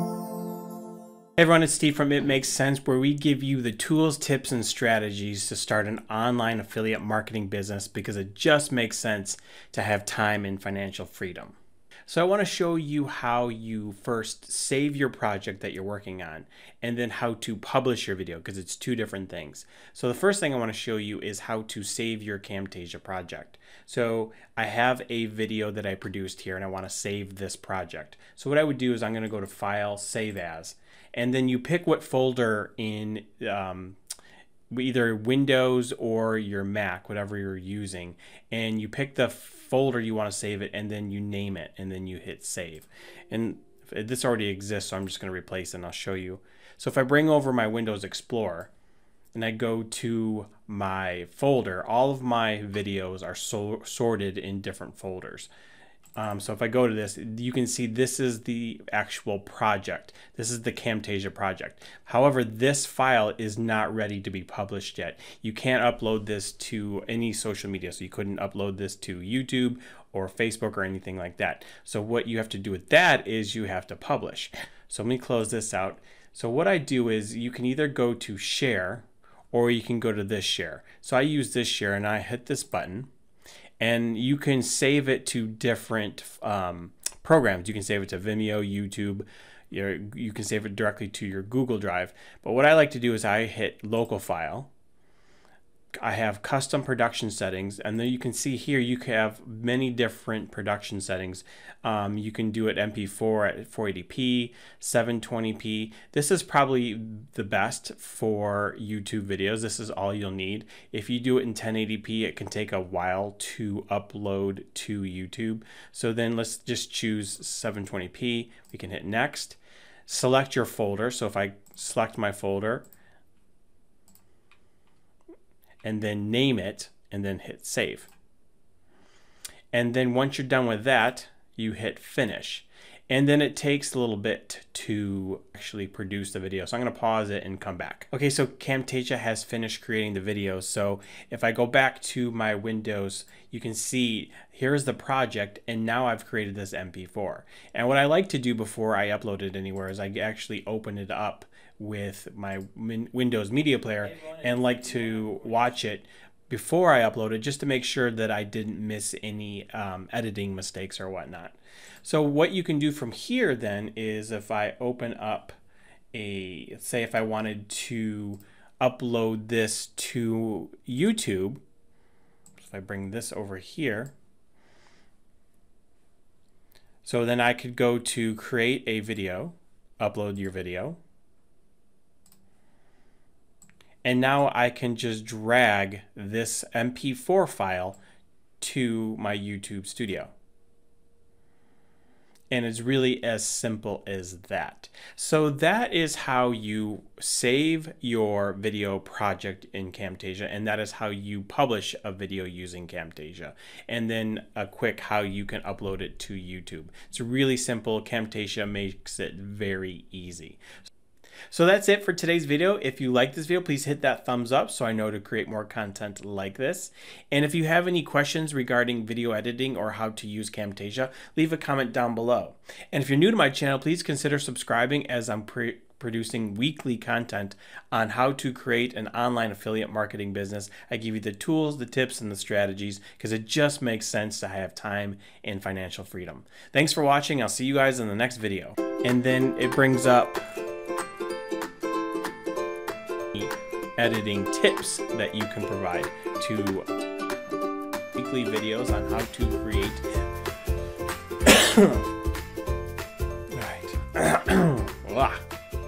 Hey everyone, it's Steve from It Makes Sense where we give you the tools, tips, and strategies to start an online affiliate marketing business because it just makes sense to have time and financial freedom. So I want to show you how you first save your project that you're working on and then how to publish your video because it's two different things. So the first thing I want to show you is how to save your Camtasia project. So I have a video that I produced here and I want to save this project. So what I would do is I'm going to go to File, Save As, and then you pick what folder in um, either Windows or your Mac, whatever you're using, and you pick the folder you want to save it, and then you name it, and then you hit save. And this already exists, so I'm just going to replace it, and I'll show you. So if I bring over my Windows Explorer, and I go to my folder, all of my videos are so sorted in different folders. Um, so if I go to this, you can see this is the actual project. This is the Camtasia project. However, this file is not ready to be published yet. You can't upload this to any social media. So you couldn't upload this to YouTube or Facebook or anything like that. So what you have to do with that is you have to publish. So let me close this out. So what I do is you can either go to share or you can go to this share. So I use this share and I hit this button and you can save it to different um, programs. You can save it to Vimeo, YouTube. you can save it directly to your Google Drive. But what I like to do is I hit local file I have custom production settings and then you can see here you can have many different production settings. Um, you can do it MP4 at 480p, 720p. This is probably the best for YouTube videos. This is all you'll need. If you do it in 1080p, it can take a while to upload to YouTube. So then let's just choose 720p. We can hit next. Select your folder. So if I select my folder, and then name it and then hit save. And then once you're done with that, you hit finish. And then it takes a little bit to actually produce the video. So I'm gonna pause it and come back. Okay, so Camtasia has finished creating the video. So if I go back to my Windows, you can see here's the project and now I've created this MP4. And what I like to do before I upload it anywhere is I actually open it up with my Windows Media Player and like to watch it before I upload it just to make sure that I didn't miss any um, editing mistakes or whatnot. So what you can do from here then is if I open up a, say if I wanted to upload this to YouTube, if I bring this over here, so then I could go to create a video, upload your video, and now I can just drag this MP4 file to my YouTube studio. And it's really as simple as that. So that is how you save your video project in Camtasia and that is how you publish a video using Camtasia. And then a quick how you can upload it to YouTube. It's really simple. Camtasia makes it very easy. So that's it for today's video. If you like this video, please hit that thumbs up so I know to create more content like this. And if you have any questions regarding video editing or how to use Camtasia, leave a comment down below. And if you're new to my channel, please consider subscribing as I'm producing weekly content on how to create an online affiliate marketing business. I give you the tools, the tips, and the strategies because it just makes sense to have time and financial freedom. Thanks for watching. I'll see you guys in the next video. And then it brings up editing tips that you can provide to weekly videos on how to create